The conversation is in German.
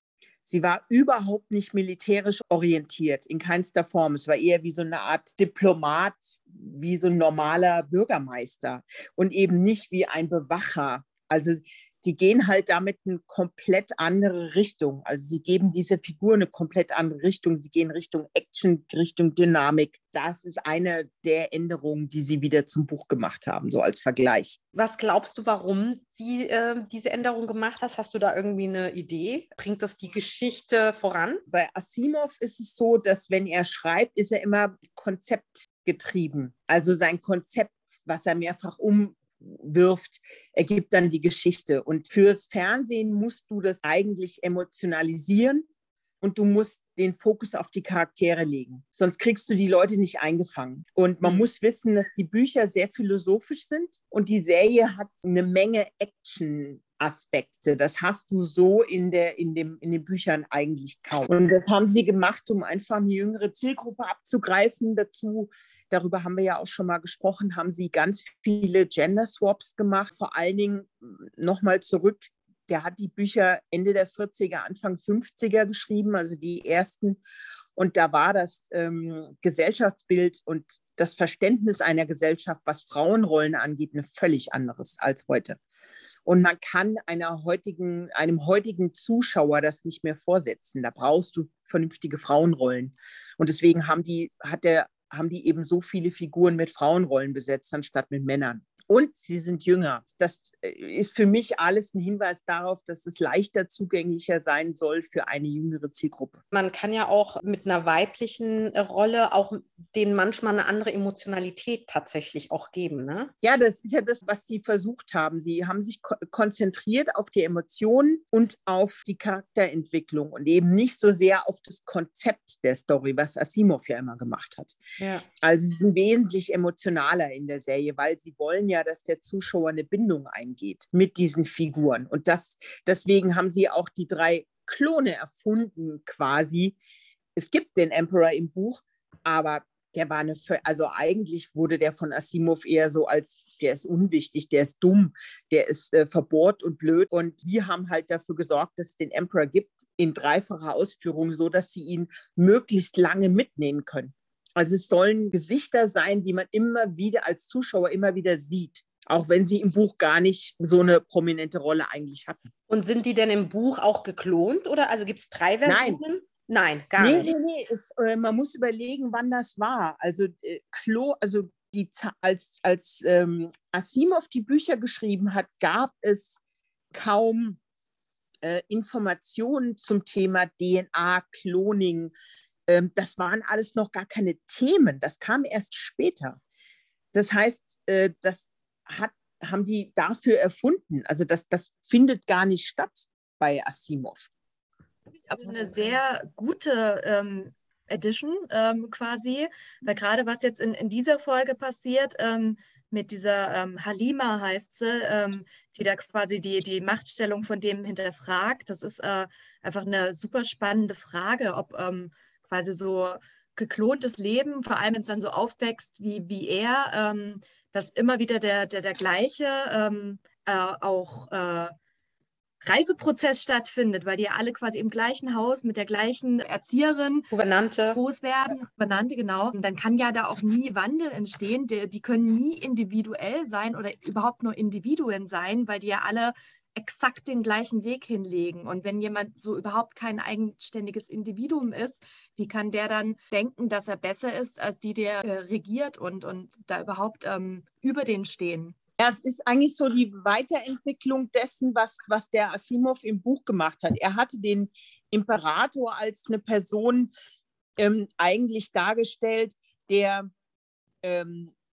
Sie war überhaupt nicht militärisch orientiert, in keinster Form. Es war eher wie so eine Art Diplomat, wie so ein normaler Bürgermeister und eben nicht wie ein Bewacher. Also die gehen halt damit eine komplett andere Richtung. Also sie geben dieser Figur eine komplett andere Richtung. Sie gehen Richtung Action, Richtung Dynamik. Das ist eine der Änderungen, die sie wieder zum Buch gemacht haben, so als Vergleich. Was glaubst du, warum sie äh, diese Änderung gemacht hast? Hast du da irgendwie eine Idee? Bringt das die Geschichte voran? Bei Asimov ist es so, dass wenn er schreibt, ist er immer konzeptgetrieben. Also sein Konzept, was er mehrfach um wirft, ergibt dann die Geschichte. Und fürs Fernsehen musst du das eigentlich emotionalisieren und du musst den Fokus auf die Charaktere legen. Sonst kriegst du die Leute nicht eingefangen. Und man mhm. muss wissen, dass die Bücher sehr philosophisch sind und die Serie hat eine Menge Action. Aspekte. Das hast du so in, der, in, dem, in den Büchern eigentlich kaum. Und das haben sie gemacht, um einfach eine jüngere Zielgruppe abzugreifen. Dazu, darüber haben wir ja auch schon mal gesprochen, haben sie ganz viele Gender Swaps gemacht. Vor allen Dingen nochmal zurück der hat die Bücher Ende der 40er, Anfang 50er geschrieben, also die ersten. Und da war das ähm, Gesellschaftsbild und das Verständnis einer Gesellschaft, was Frauenrollen angeht, ein völlig anderes als heute. Und man kann einer heutigen, einem heutigen Zuschauer das nicht mehr vorsetzen. Da brauchst du vernünftige Frauenrollen. Und deswegen haben die, hat der, haben die eben so viele Figuren mit Frauenrollen besetzt, anstatt mit Männern und sie sind jünger. Das äh, ist für mich alles ein Hinweis darauf, dass es leichter zugänglicher sein soll für eine jüngere Zielgruppe. Man kann ja auch mit einer weiblichen Rolle auch denen manchmal eine andere Emotionalität tatsächlich auch geben. Ne? Ja, das ist ja das, was sie versucht haben. Sie haben sich ko konzentriert auf die Emotionen und auf die Charakterentwicklung und eben nicht so sehr auf das Konzept der Story, was Asimov ja immer gemacht hat. Ja. Also sie sind wesentlich emotionaler in der Serie, weil sie wollen ja dass der Zuschauer eine Bindung eingeht mit diesen Figuren. Und das, deswegen haben sie auch die drei Klone erfunden quasi. Es gibt den Emperor im Buch, aber der war eine, also eigentlich wurde der von Asimov eher so als, der ist unwichtig, der ist dumm, der ist äh, verbohrt und blöd. Und sie haben halt dafür gesorgt, dass es den Emperor gibt in dreifacher Ausführung, so dass sie ihn möglichst lange mitnehmen können. Also es sollen Gesichter sein, die man immer wieder als Zuschauer immer wieder sieht, auch wenn sie im Buch gar nicht so eine prominente Rolle eigentlich hatten. Und sind die denn im Buch auch geklont oder also gibt es drei Versionen? Nein. Nein, gar nee, nicht. Nee, nee, es, äh, man muss überlegen, wann das war. Also äh, Klo, also die, als, als ähm, Asimov die Bücher geschrieben hat, gab es kaum äh, Informationen zum Thema DNA, Cloning, ähm, das waren alles noch gar keine Themen. Das kam erst später. Das heißt, äh, das hat, haben die dafür erfunden. Also das, das findet gar nicht statt bei Asimov. Aber eine sehr gute ähm, Edition ähm, quasi, weil gerade was jetzt in, in dieser Folge passiert, ähm, mit dieser ähm, Halima heißt sie, ähm, die da quasi die, die Machtstellung von dem hinterfragt. Das ist äh, einfach eine super spannende Frage, ob ähm, quasi so geklontes Leben, vor allem wenn es dann so aufwächst wie, wie er, ähm, dass immer wieder der, der, der gleiche ähm, äh, auch äh, Reiseprozess stattfindet, weil die ja alle quasi im gleichen Haus mit der gleichen Erzieherin Gouvernante. groß werden. Gouvernante, genau. Und dann kann ja da auch nie Wandel entstehen. Die, die können nie individuell sein oder überhaupt nur Individuen sein, weil die ja alle exakt den gleichen Weg hinlegen. Und wenn jemand so überhaupt kein eigenständiges Individuum ist, wie kann der dann denken, dass er besser ist als die, der äh, regiert und, und da überhaupt ähm, über den stehen? Ja, es ist eigentlich so die Weiterentwicklung dessen, was, was der Asimov im Buch gemacht hat. Er hatte den Imperator als eine Person ähm, eigentlich dargestellt, der, ähm,